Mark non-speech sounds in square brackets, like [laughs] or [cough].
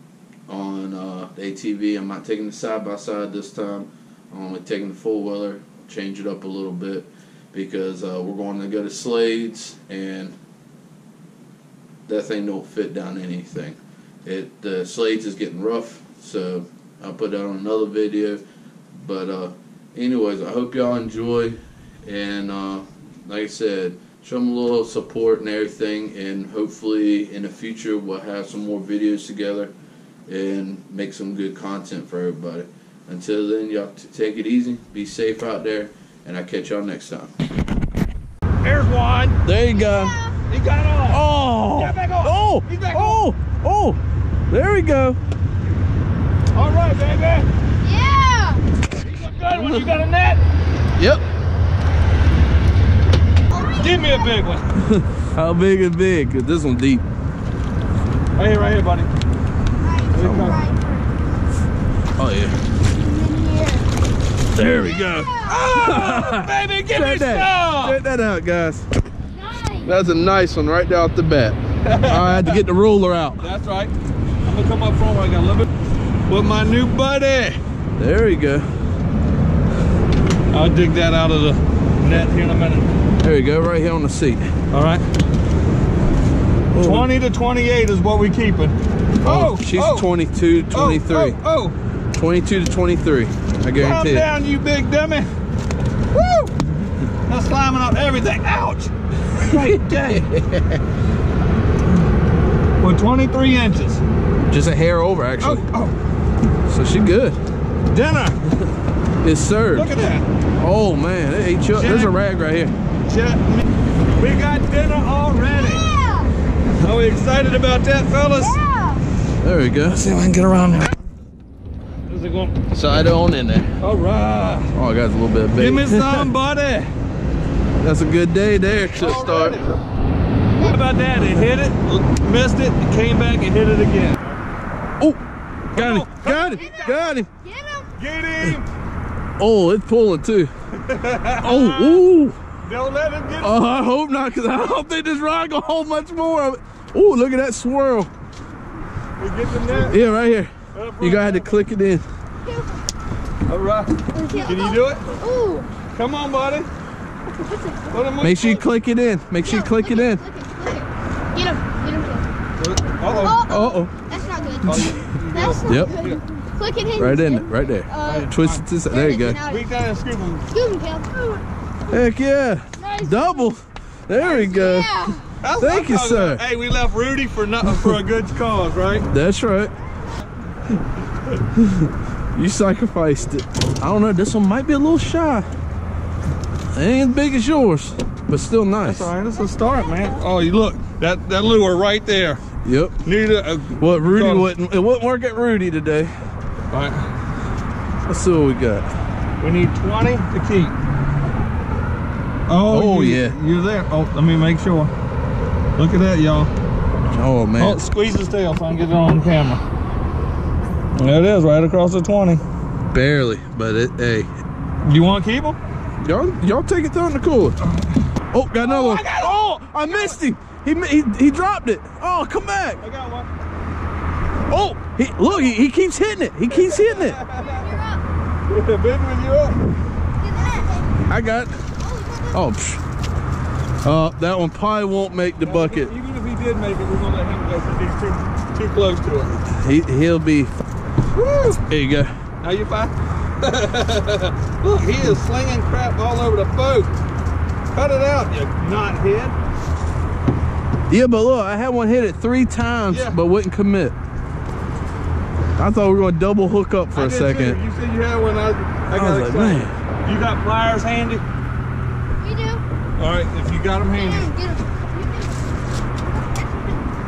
on uh, the ATV. I'm not taking the side by side this time. I'm only taking the full wheeler. change it up a little bit because uh, we're going to go to Slades and that thing don't fit down anything. It the Slades is getting rough, so I'll put that on another video. But uh, anyways, I hope y'all enjoy and uh, like I said, show them a little support and everything, and hopefully in the future we'll have some more videos together and make some good content for everybody. Until then, y'all take it easy, be safe out there, and I'll catch y'all next time. There's one. There you go. He got on. Oh! Yeah, back on. Oh! He's back oh! Oh! There we go. All right, baby. Yeah! You look good when you got a net. Yep. Give me a big one. [laughs] How big is big? 'Cause this one's deep. Right here, right here, buddy. There you go. Oh yeah. There we go. [laughs] Oh, baby, give me Check that. some. Check that out, guys. Nice. That's a nice one right there off the bat. [laughs] I had to get the ruler out. That's right. I'm gonna come up front. Where I got a little bit with my new buddy. There we go. I'll dig that out of the net here in a minute. There we go, right here on the seat. All right. 20 to 28 is what we keeping. Oh, Oh, she's oh, 22, 23. Oh, oh, 22 to 23. I oh. calm guarantee it. down, you big dummy. Woo! That's slamming up everything. Ouch! Great [laughs] day. Well, 23 inches. Just a hair over, Oh, actually. oh, So she good. dinner. [laughs] is served. Look at that. Oh man, it ate you up. There's a rag right here. Chutney. We got dinner already. Yeah! Are we excited about that, fellas? Yeah! There we go. See if I can get around there. How's it going? Side on in there. All right. Oh, I got a little bit of bait. Give me [laughs] some, buddy. That's a good day there to start. What about that? It hit it, missed it, it came back and hit it again. Oh, got him, got him, got him. Get him! Get him! [laughs] Oh, it's pulling too. Oh, ooh. Don't let him get Oh, I hope not, because I don't think this rod gonna hold much more of it. Oh, look at that swirl. We get the net. Yeah, right here. Up You gotta have to click it in. All right. Can you do it? Ooh! Come on, buddy. Put him on Make sure you click it in. Make sure you click it in. Click it, click it. Get him! Get him! foot. Uh-oh. Oh! Uh-oh. That's not good. Oh, you- That's not Yep. good. Click it in. Right in it, Skip. right there. Uh, Twist it to the side. There you go. Now- Reach down and scoop him. Scoop him, Cal. Heck yeah. Nice. Double. There we go. Yeah! Thank you, sir. about. Hey, we left Rudee for nothing for a good cause, right? That's right. you sacrificed it. I don't know. This one might be a little shy. It ain't as big as yours, but still nice. That's all right. It's a start, man. Oh, you look that that lure right there. Yep. Need a, a What Rudee Go. wouldn't. It wouldn't work at Rudee today. all right. Let's see what we got. We need 20 to keep. Oh, Oh, you- yeah. You're there. Oh, let me make sure. Look at that, y'all. Oh man. Oh, squeeze his tail so I can get it on camera. There it is, right across the 20. Barely, but it. Hey, You want to keep him? y'all, y'all take it down the cooler. Oh, got another oh, one. I got. Oh, I missed him. He, he he dropped it. Oh, come back. I got one. Oh, he look. He, he keeps hitting it. He keeps hitting it. You're [laughs] up. Been with you up. Get the net. I got. Oh, psh. Uh, that one probably won't make the bucket. Even if he did make it, we're going to let him go because he's too, too close to it. He he'll be. Woo! There you go. Now you fine? [laughs] Look, he is slinging crap all over the boat. Cut it out, you knothead. Yeah, but look, I had one hit it three times, Yeah. but wouldn't commit. I thought we were going to double hook up for I a second. Too. You said you had one. I, I I got was like, excited. man. You got pliers handy? We do. All right, if you got them handy. him.